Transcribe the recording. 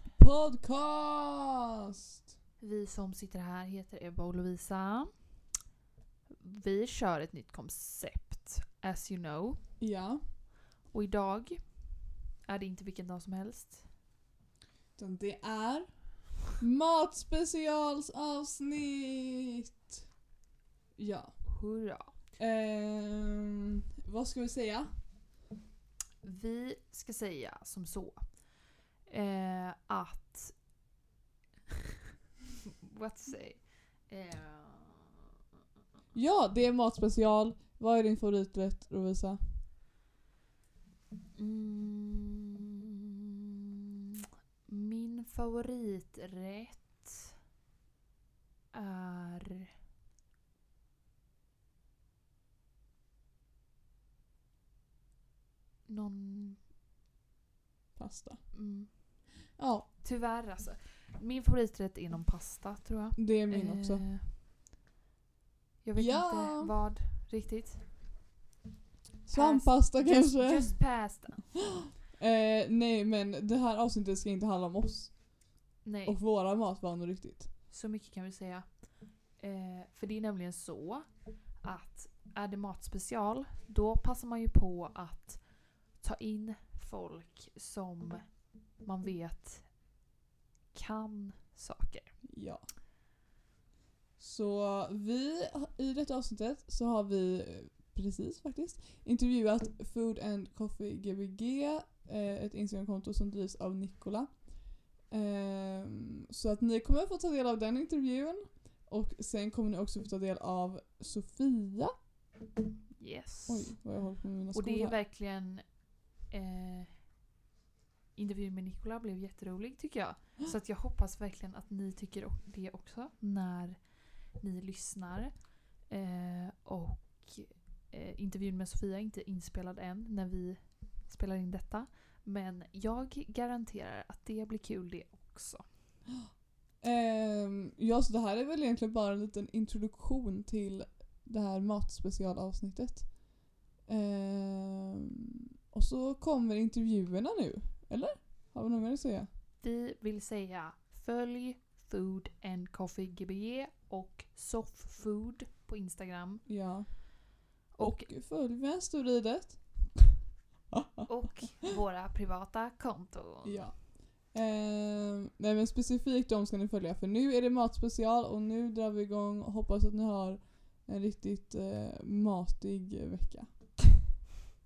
Podcast! Vi som sitter här heter Ebba och Lovisa. Vi kör ett nytt koncept, as you know. Ja, Och idag är det inte vilken dag som helst. utan det är matspecialsavsnitt! Ja. Hurra! Ehm, vad ska vi säga? Vi ska säga som så. Eh, att... What to say? Eh, Ja, det är matspecial. Vad är din favoriträtt, Lovisa? Mm, min favoriträtt är... Någon... Pasta. Mm, Ja, tyvärr alltså. Min favoriträtt är någon pasta tror jag. det är min också. Eh, Jag vet Ja. inte vad riktigt. Svamppasta Just, kanske? just pasta. Eh, nej, men det här avsnittet ska inte handla om oss Nej. och våra matvanor riktigt. Så mycket kan vi säga. Eh, för det är nämligen så att är det matspecial då passar man ju på att ta in folk som man vet kan saker. Ja. Så vi, i detta avsnittet så har vi precis faktiskt intervjuat Food and Coffee Gbg, eh, ett Instagramkonto som drivs av Nikola. Ehm, Så att ni kommer få ta del av den intervjun och sen kommer ni också få ta del av Sofia. Yes. Oj, vad jag håller på med mina Och skor det är här. verkligen eh, intervjun med Nicola blev jätterolig tycker jag. Så att jag hoppas verkligen att ni tycker det också när ni lyssnar. Eh, och eh, intervjun med Sofia är inte inspelad än när vi spelar in detta. Men jag garanterar att det blir kul det också. Ehm, ja, så det här är väl egentligen bara en liten introduktion till det här matspecialavsnittet. Ehm, och så kommer intervjuerna nu, eller? Har vi något mer att säga? Vi vill säga följ Food and Coffee Gbg och Softfood på Instagram. Ja. Och, Och följ vänstervridet. och våra privata konton. Ja. Ehm, nej men specifikt de ska ni följa för nu är det matspecial och nu drar vi igång och hoppas att ni har en riktigt eh, matig vecka.